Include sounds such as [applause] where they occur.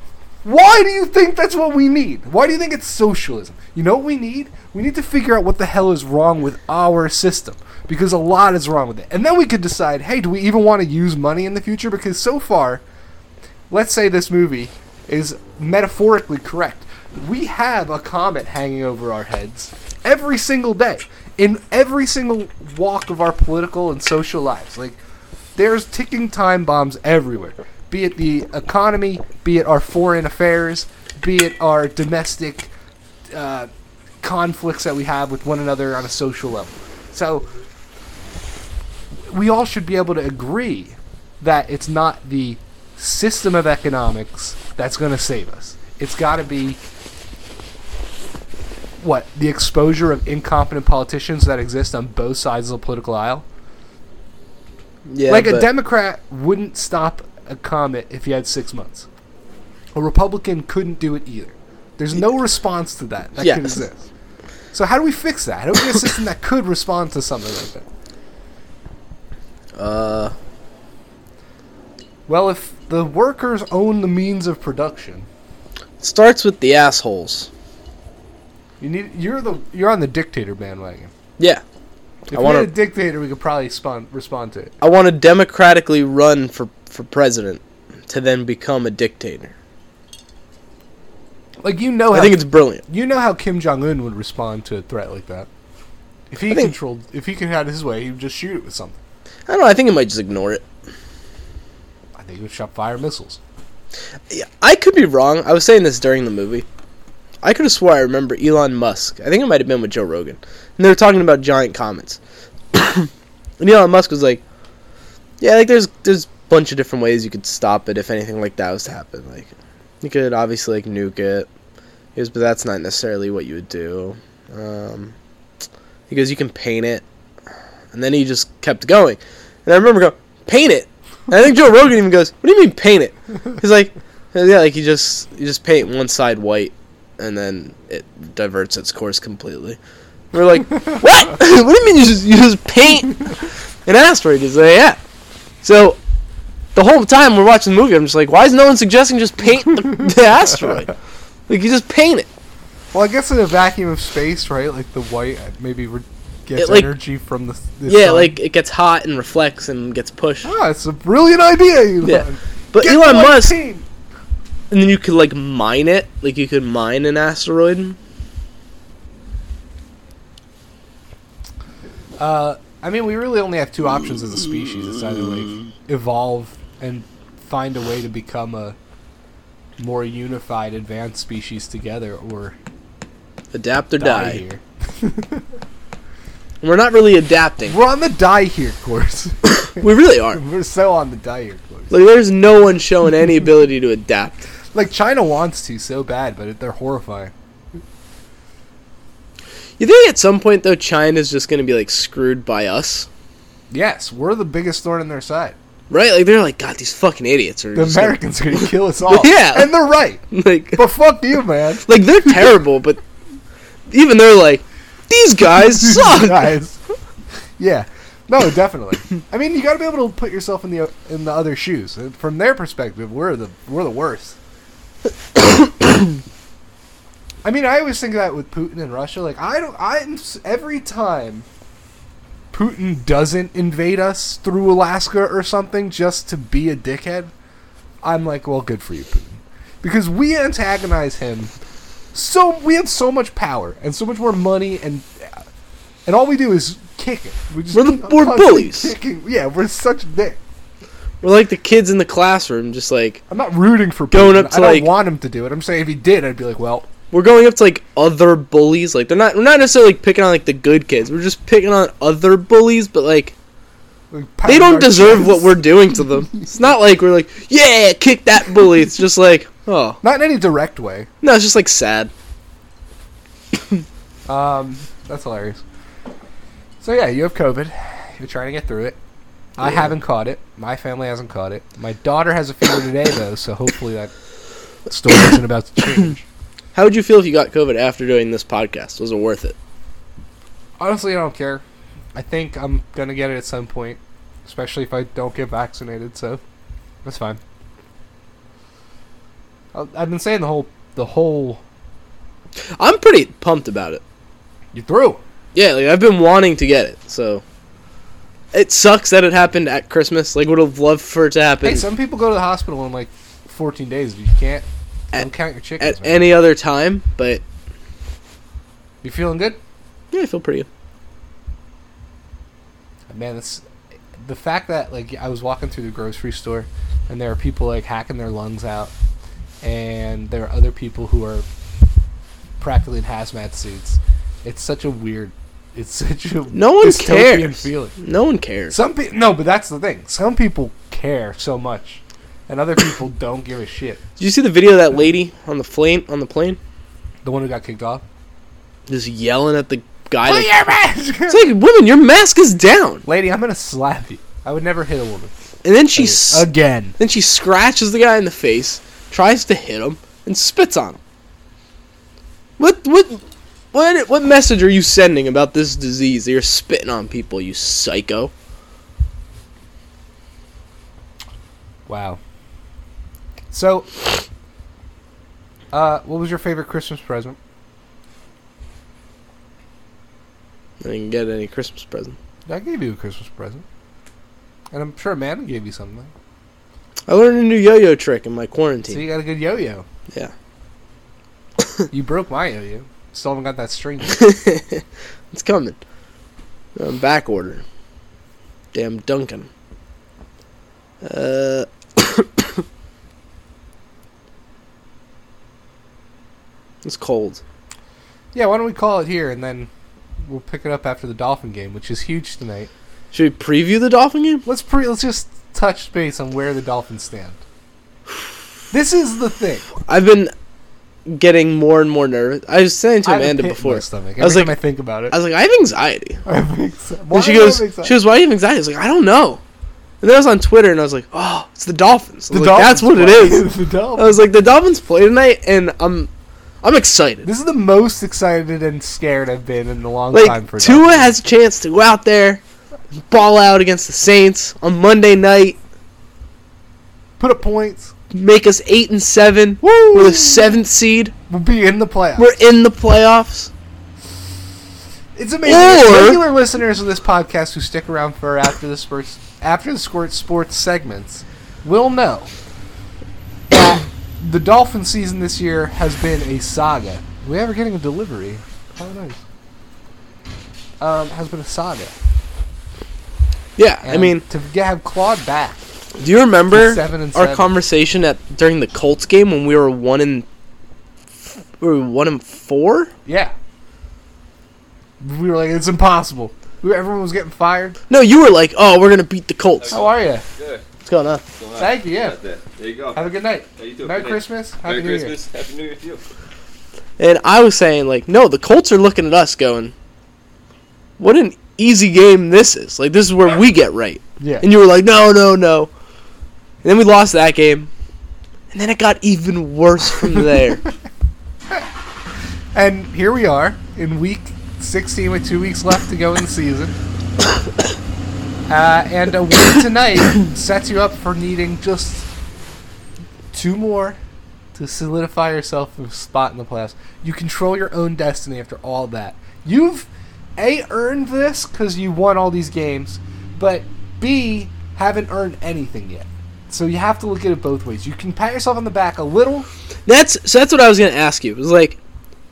Why do you think that's what we need? Why do you think it's socialism? You know what we need? We need to figure out what the hell is wrong with our system because a lot is wrong with it. And then we could decide, hey, do we even want to use money in the future? Because so far, let's say this movie is metaphorically correct. We have a comet hanging over our heads every single day in every single walk of our political and social lives. Like there's ticking time bombs everywhere. Be it the economy, be it our foreign affairs, be it our domestic uh, conflicts that we have with one another on a social level. So we all should be able to agree that it's not the system of economics that's going to save us. It's got to be what the exposure of incompetent politicians that exist on both sides of the political aisle. Yeah, like a but- Democrat wouldn't stop a comet if he had six months. A Republican couldn't do it either. There's no response to that that Yeah. could exist. So how do we fix that? How do we get a system that could respond to something like that? Uh, Well, if the workers own the means of production, it starts with the assholes. you need you're the you're on the dictator bandwagon. Yeah, If I we wanna- had a dictator, we could probably spawn, respond to it. I want to democratically run for for president to then become a dictator. Like you know, I how, think it's brilliant. you know how Kim Jong Un would respond to a threat like that. If he I think- controlled, if he could have his way, he would just shoot it with something. I don't know. I think it might just ignore it. I think he would shot fire missiles. Yeah, I could be wrong. I was saying this during the movie. I could have swore I remember Elon Musk. I think it might have been with Joe Rogan. And they were talking about giant comets. [coughs] and Elon Musk was like, "Yeah, like there's there's a bunch of different ways you could stop it if anything like that was to happen. Like you could obviously like nuke it. He goes, but that's not necessarily what you would do. Um, he goes, you can paint it. And then he just kept going. And I remember going, paint it. And I think Joe Rogan even goes, what do you mean paint it? He's like, yeah, like you just you just paint one side white, and then it diverts its course completely. We're like, what? [laughs] what do you mean you just you just paint an asteroid? He's like, yeah. So the whole time we're watching the movie, I'm just like, why is no one suggesting just paint the, [laughs] the asteroid? Like you just paint it. Well, I guess in a vacuum of space, right? Like the white uh, maybe re- gets It, like- energy from the, the yeah, sun. like it gets hot and reflects and gets pushed. ah, it's a brilliant idea. Elon. Yeah. But Get Elon the white Musk, team. and then you could like mine it. Like you could mine an asteroid. Uh, I mean, we really only have two options as a species. It's either like evolve and find a way to become a more unified, advanced species together, or Adapt or die, die. here. We're not really adapting. We're on the die here course. We really are. We're so on the die here course. Like, there's no one showing any ability to adapt. Like China wants to so bad, but it, they're horrifying. You think at some point though, China's just gonna be like screwed by us, Yes, we're the biggest thorn in their side. right? Like they're like, God, these fucking idiots are The just gonna-" Americans are gonna kill us all. Yeah. and they're right. [laughs] like, But fuck you, man. like they're terrible, but even they're like, these guys [laughs] suck. Guys. Yeah. No, definitely. I mean, you got to be able to put yourself in the in the other shoes. And From their perspective, we're the we're the worst. [coughs] I mean, I always think that with Putin and Russia. Like, I don't. I'm s- every time Putin doesn't invade us through Alaska or something just to be a dickhead, I'm like, well, good for you, Putin, because we antagonize him. So we have so much power and so much more money, and and all we do is kick it. We just We're the- keep on we're constantly bullies. Kicking. Yeah, we're such dick. We're like the kids in the classroom, just like I'm not rooting for Putin. Going up to, I don't like- want him to do it. I'm saying if he did, I'd be like, well, we're going up to like other bullies. Like they're not, we're not necessarily like, picking on like the good kids. We're just picking on other bullies, but like like, they pound don't our deserve what chests. we're doing to them. It's not like we're like, yeah, kick that bully. It's just like, oh. Not in any direct way. No, it's just like sad. Um, that's hilarious. So yeah, you have COVID. You're trying to get through it. I Yeah. haven't caught it. My family hasn't caught it. My daughter has a fever today though, so hopefully that story isn't about to change. How would you feel if you got COVID after doing this podcast? Was it worth it? Honestly, I don't care. I think I'm gonna get it at some point, especially if I don't get vaccinated. So that's fine. I- I've been saying the whole the whole I'm pretty pumped about it. you through. Yeah, like I've been wanting to get it, so it sucks that it happened at Christmas. Like would have loved for it to happen Hey, some people go to the hospital in like 14 days. But you can't. At- don't count your chickens. at man. any other time, but you feeling good? yeah, I feel pretty good. Man, that's the fact that like I was walking through the grocery store, and there are people like hacking their lungs out, and there are other people who are practically in hazmat suits. It's such a weird. It's [laughs] such a No one dystopian cares. feeling. No one cares. Some people no, but that's the thing. Some people care so much, and other people [coughs] don't give a shit. Did you see the video of that lady on the plane on the plane? The one who got kicked off. Just yelling at the guy Put like, your mask- [laughs] It's like woman, your mask is down. Lady, I'm gonna slap you. I would never hit a woman. And then she s- again. Then she scratches the guy in the face, tries to hit him, and spits on him. What what what what message are you sending about this disease that you're spitting on people, you psycho? Wow. So, uh, what was your favorite Christmas present? I didn't get any Christmas present. I gave you a Christmas present, and I'm sure Amanda gave you something. I learned a new yo-yo trick in my quarantine. So you got a good yo-yo. Yeah. [coughs] you broke my yo-yo. Still haven't got that string. it's coming. I'm back order. Damn Duncan. Uh. [coughs] it's cold. yeah, why don't we call it here and then we'll pick it up after the Dolphin game, which is huge tonight. Should we preview the Dolphin game? Let's pre. Let's just touch base on where the Dolphins stand. This is the thing. I've been getting more and more nervous. I was saying to I have a Amanda pit in before. my stomach. Every I was time like- I think about it. I was like, I have anxiety. I have anxi- Why and she do I have goes, anxiety? she goes, why do you have anxiety? I was like, I don't know. And then I was on Twitter and I was like, oh, it's the Dolphins. I was like, That's what Dolphins it play. [laughs] is. the I Dolphins. was like, the Dolphins play tonight, and I'm, I'm excited. This is the most excited and scared I've been in a long time Like for Tua Dolphins. has a chance to go out there, and ball out against the Saints on Monday night, Put up points. make us eight and seven. Woo! We're the seventh seed. We'll be in the playoffs. We're in the playoffs. It's amazing. Or- regular listeners of this podcast who stick around for after the sports after the squirt sports segments will know that the dolphin season this year has been a saga. We ever getting a delivery? How nice. Um, has been a saga. Yeah, I And mean, to g- have Claude back. do you remember It's seven and our seven. conversation at during the Colts game when we were one and we were one and four? Yeah. We were like, it's impossible. We, everyone was getting fired. No, you were like, "Oh, we're gonna beat the Colts." How are you? Good. What's going on? So, uh, Thank you, yeah. got that. There you go. Have a good night. Yeah, you too. Merry Good night. Christmas. Happy Merry New Year. Christmas. Happy New Year to you. And I was saying like, "No, the Colts are looking at us, going, what an easy game this is. Like, this is where we get right." Yeah. And you were like, "No, no, no." And then we lost that game, and then it got even worse [laughs] from there. And here we are in week 16 with two weeks left to go in the season. [coughs] Uh, and a win [coughs] tonight sets you up for needing just two more to solidify yourself a spot in the playoffs. You control your own destiny after all that. You've A, earned this because you won all these games, but B, haven't earned anything yet. So you have to look at it both ways. You can pat yourself on the back a little. That's so. That's what I was gonna ask you. It was like,